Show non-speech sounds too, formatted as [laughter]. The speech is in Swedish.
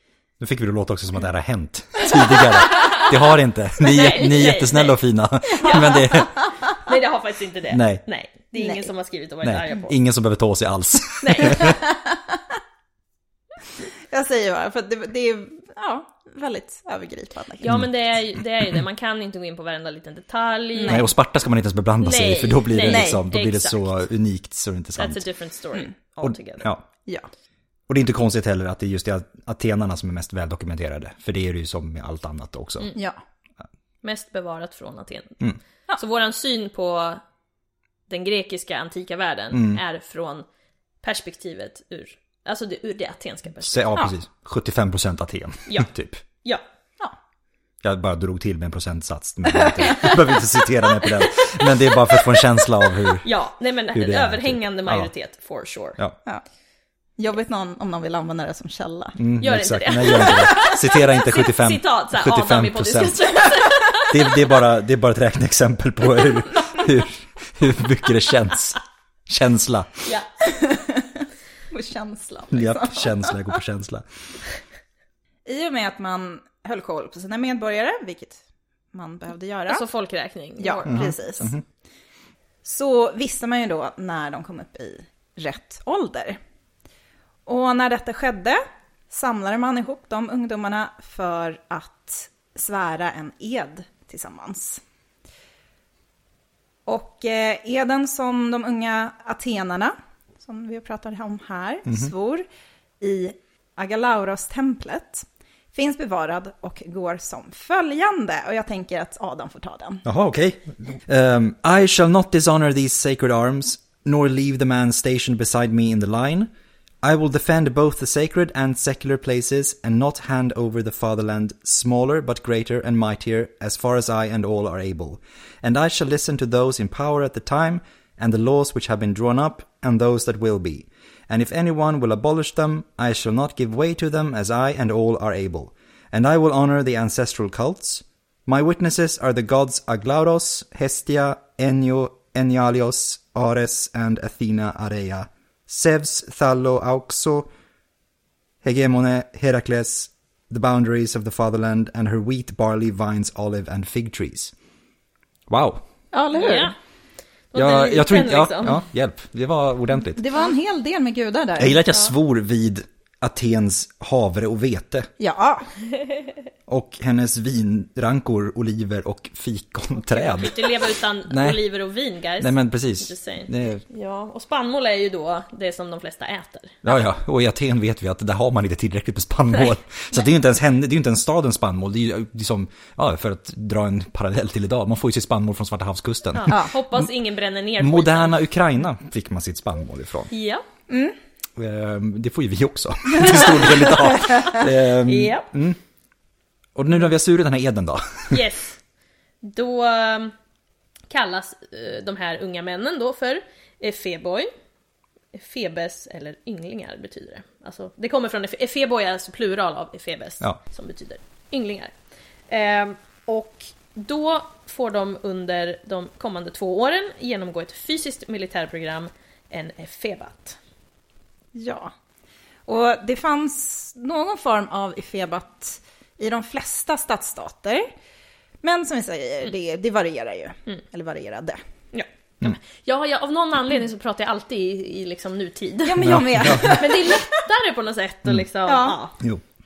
Nu fick vi det låta också som att det här har hänt tidigare. Det har det inte. Ni, är- Nej, ni nej, är jättesnälla nej. och fina. Men det, Nej det har faktiskt inte det. Nej. Nej. Det är Nej. ingen som har skrivit och varit nej, [laughs] arga på. ingen som behöver ta oss i alls. Nej. Jag säger bara, för det, det är ja, väldigt övergripande. Ja men det är, ju, det är ju det, man kan inte gå in på varenda liten detalj. Nej, och Sparta ska man inte ens beblanda sig i, för då blir det Nej, nej, liksom, då blir det exakt. så unikt så det är inte sant. That's a different story Mm. Och, altogether. ja. Ja. Och det är inte konstigt heller att det är just det atenarna som är mest väldokumenterade. För det är det ju som med allt annat också. Mm. Ja. Mest bevarat från Aten. Mm. Så våran syn på den grekiska antika världen Mm. är från perspektivet ur, alltså det, ur det atenska Så, perspektivet. ja, precis. 75% Aten, Ja. [laughs] typ. Ja. Jag bara drog till med en procentsats. Men jag behöver inte- [laughs] jag behöver inte citera mig på den. Men det är bara för att få en känsla av hur... Ja, nej men Hur en det är, överhängande typ. majoritet, for sure. Ja. ja. Jobbigt någon, om någon vill använda det som källa. Mm, Gör inte exakt. det. Nej, gör inte det. Citera [laughs] inte 75, Citat, såhär, 75%. Adam i 75 podcast. [laughs] procent. Det, är- det, är bara, det är bara ett räkneexempel på hur, hur, hur mycket det känns. Känsla. ja. [laughs] Och känslan. Japp, känsla. Jag går på känsla. I och med att man höll koll på sina medborgare, vilket man behövde göra. Alltså folkräkning. ja, precis. Så visste man ju då när de kom upp i rätt ålder. Och när detta skedde samlade man ihop de ungdomarna för att svära en ed tillsammans. Och eh, eden som de unga atenarna, som vi har pratat om här, svor i Agalaurostemplet finns bevarad och går som följande. Och jag tänker att Adam får ta den. Jaha, okej. Ehm, Oh, I shall not dishonor these sacred arms, nor leave the man stationed beside me in the line. I will defend both the sacred and secular places, and not hand over the fatherland, smaller but greater and mightier, as far as I and all are able. And I shall listen to those in power at the time, and the laws which have been drawn up, and those that will be. And if anyone will abolish them, I shall not give way to them, as I and all are able. And I will honor the ancestral cults, my witnesses are the gods Aglauros, Hestia, Enyo, Enyalios, Ares, and Athena Areia. Zeus, Thallo, Auxo, Hegemone, Heracles, the boundaries of the fatherland, and her wheat, barley, vines, olive, and fig trees. Wow. Ja, eller Ja. Och Jag, den jag tror liten, inte, ja, liksom. ja, hjälp. Det var ordentligt. Det var en hel del med gudar där. Jag gillar att jag svor vid Atens havre och vete Ja, och hennes vinrankor, oliver och fikonträd. Vi kan inte leva utan Nej. oliver och vin guys. Nej men precis. Just saying. Det är- Ja, och spannmål är ju då det som de flesta äter. Ja, ja, och i Aten vet vi att där har man inte tillräckligt med spannmål. Så att det är ju inte ens henne, det är ju inte ens stadens spannmål. Det är ju liksom, ja, för att dra en parallell till idag, man får ju sitt spannmål från Svarta havskusten. Ja. Hoppas ingen bränner ner skiten. Moderna Ukraina fick man sitt spannmål ifrån. Ja. Ehm, Det får ju vi också, [laughs] till stor del idag. Ehm, Ja. Och nu när vi har surit den här eden då. [laughs] Yes. Då eh, kallas eh, de här unga männen då för Efeboi. Efebes eller ynglingar betyder det. Alltså, det kommer från Efe- Efeboi, är alltså plural av Efebes, Ja. som betyder ynglingar. Eh, och då får de under de kommande två åren genomgå ett fysiskt militärprogram, en E Efebat. ja. Och det fanns någon form av ifebat i de flesta stadsstater. Men som vi säger, det, det varierar ju. Eller varierade. Ja. Mm. Ja, ja, av någon anledning så pratar jag alltid i, i liksom nutid. Ja, men jag med. [laughs] Men det är lättare på något sätt och liksom, ja. Ja. Jo,